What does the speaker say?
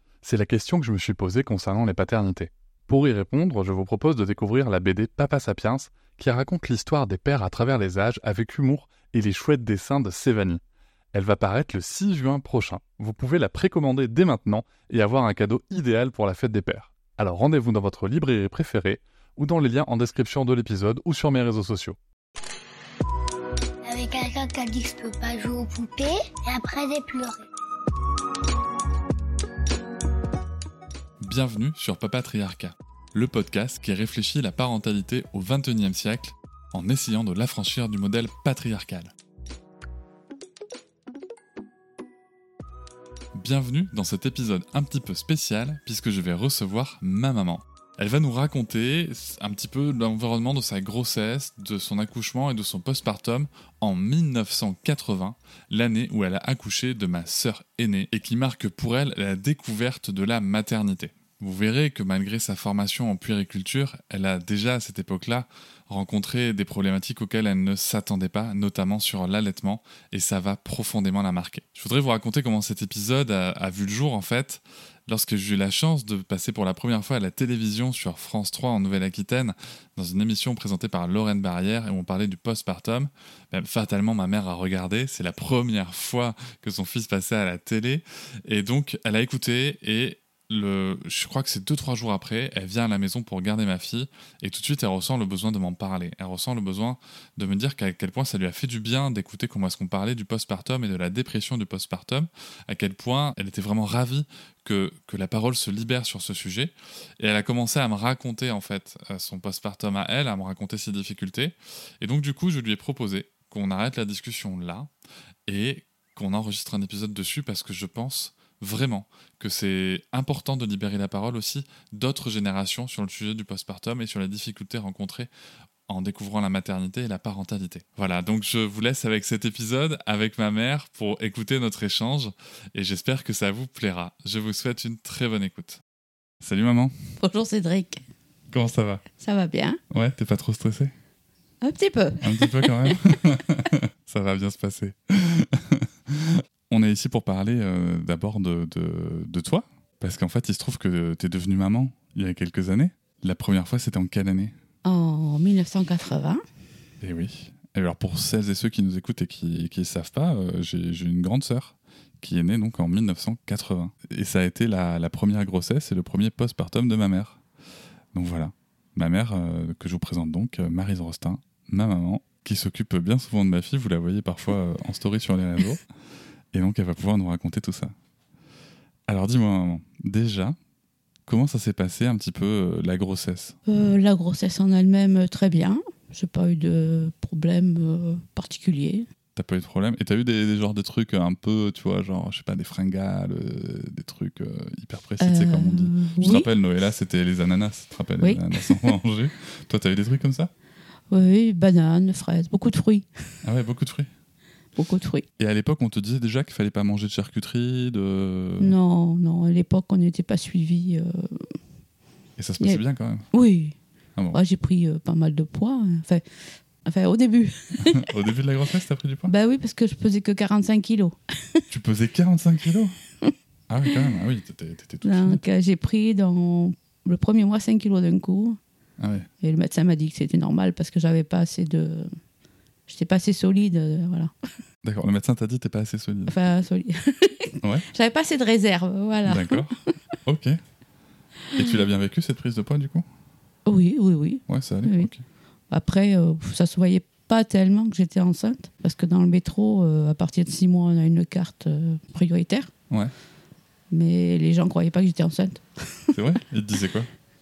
C'est la question que je me suis posée concernant les paternités. Pour y répondre, je vous propose de découvrir la BD Papa Sapiens, qui raconte l'histoire des pères à travers les âges avec humour et les chouettes dessins de Sévani. Elle va paraître le 6 juin prochain. Vous pouvez la précommander dès maintenant et avoir un cadeau idéal pour la fête des pères. Alors rendez-vous dans votre librairie préférée ou dans les liens en description de l'épisode ou sur mes réseaux sociaux. Avec quelqu'un qui a dit que je peux pas jouer aux poupées, et après j'ai pleuré. Bienvenue sur Papatriarcat, le podcast qui réfléchit la parentalité au XXIe siècle en essayant de l'affranchir du modèle patriarcal. Bienvenue dans cet épisode un petit peu spécial puisque je vais recevoir ma maman. Elle va nous raconter un petit peu l'environnement de sa grossesse, de son accouchement et de son postpartum en 1980, l'année où elle a accouché de ma sœur aînée et qui marque pour elle la découverte de la maternité. Vous verrez que malgré sa formation en puériculture, elle a déjà à cette époque-là rencontré des problématiques auxquelles elle ne s'attendait pas, notamment sur l'allaitement, et ça va profondément la marquer. Je voudrais vous raconter comment cet épisode a, a vu le jour en fait. Lorsque j'ai eu la chance de passer pour la première fois à la télévision sur France 3 en Nouvelle-Aquitaine, dans une émission présentée par Lorraine Barrière et où on parlait du postpartum, ben, fatalement ma mère a regardé, c'est la première fois que son fils passait à la télé, et donc elle a écouté et le, je crois que c'est deux trois jours après, elle vient à la maison pour garder ma fille et tout de suite elle ressent le besoin de m'en parler. Elle ressent le besoin de me dire qu'à quel point ça lui a fait du bien d'écouter comment est-ce qu'on parlait du postpartum et de la dépression du postpartum, à quel point elle était vraiment ravie que, que la parole se libère sur ce sujet. Et elle a commencé à me raconter en fait euh, son postpartum à elle, à me raconter ses difficultés. Et donc du coup je lui ai proposé qu'on arrête la discussion là et qu'on enregistre un épisode dessus parce que je pense vraiment que c'est important de libérer la parole aussi d'autres générations sur le sujet du postpartum et sur les difficultés rencontrées en découvrant la maternité et la parentalité. Voilà, donc je vous laisse avec cet épisode, avec ma mère, pour écouter notre échange, et j'espère que ça vous plaira. Je vous souhaite une très bonne écoute. Salut maman, Bonjour Cédric, comment ça va ça va bien Ouais, t'es pas trop stressé Un petit peu. Un petit peu quand même Ça va bien se passer. On est ici pour parler euh, d'abord de, de- de toi, parce qu'en fait, il se trouve que t'es devenue maman il y a quelques années. La première fois, c'était en quelle année En 1980, Eh oui. Et alors pour celles et ceux qui nous écoutent et qui ne savent pas, euh, j'ai j'ai une grande sœur qui est née donc en 1980. Et ça a été la, la première grossesse et le premier postpartum de ma mère. Donc voilà, ma mère euh, que je vous présente donc, euh, Marise Rostin, ma maman, qui s'occupe bien souvent de ma fille, vous la voyez parfois euh, en story sur les réseaux. Et donc elle va pouvoir nous raconter tout ça. Alors dis-moi maman, déjà, comment ça s'est passé un petit peu euh, la grossesse euh, la grossesse en elle-même euh, très bien. J'ai pas eu de problème euh, particulier. T'as pas eu de problème Et t'as eu des, des genres de trucs un peu, tu vois, genre, je sais pas, des fringales, euh, des trucs euh, hyper précis, tu sais, comme on dit. Euh, Je te oui, rappelle, Noëlla, c'était les ananas, tu te rappelles Oui. Les ananas en Angers. Toi, t'as eu des trucs comme ça oui, bananes, fraises, beaucoup de fruits, Ah ouais, beaucoup de fruits. beaucoup de fruits. Et à l'époque, on te disait déjà qu'il fallait pas manger de charcuterie, de... Non, non, à l'époque on n'était pas suivi. euh, Et ça se passait Il y a- bien quand même, Oui, Ah bon. Ouais, j'ai pris euh, pas mal de poids. hein. Enfin, enfin, au début. Au début de la grossesse, t'as pris du poids Bah oui, parce que je pesais que 45 kilos. Tu pesais 45 kilos Ah oui, quand même, ah oui, t'étais t'étais toute fine. Donc euh, j'ai pris dans le premier mois 5 kilos d'un coup. Ah ouais. Et le médecin m'a dit que c'était normal parce que j'avais pas assez de. J'étais pas assez solide, euh, voilà. D'accord, le médecin t'a dit t'es pas assez solide. Enfin, solide. Ouais. j'avais pas assez de réserve, voilà. D'accord, ok. Et tu l'as bien vécu, cette prise de poids, du coup Oui, oui, oui. Ouais, ça allait, Oui. ok. Après, euh, ça se voyait pas tellement que j'étais enceinte parce que dans le métro, euh, à partir de six mois, on a une carte euh, prioritaire. Ouais. Mais les gens croyaient pas que j'étais enceinte. C'est vrai Il te disait quoi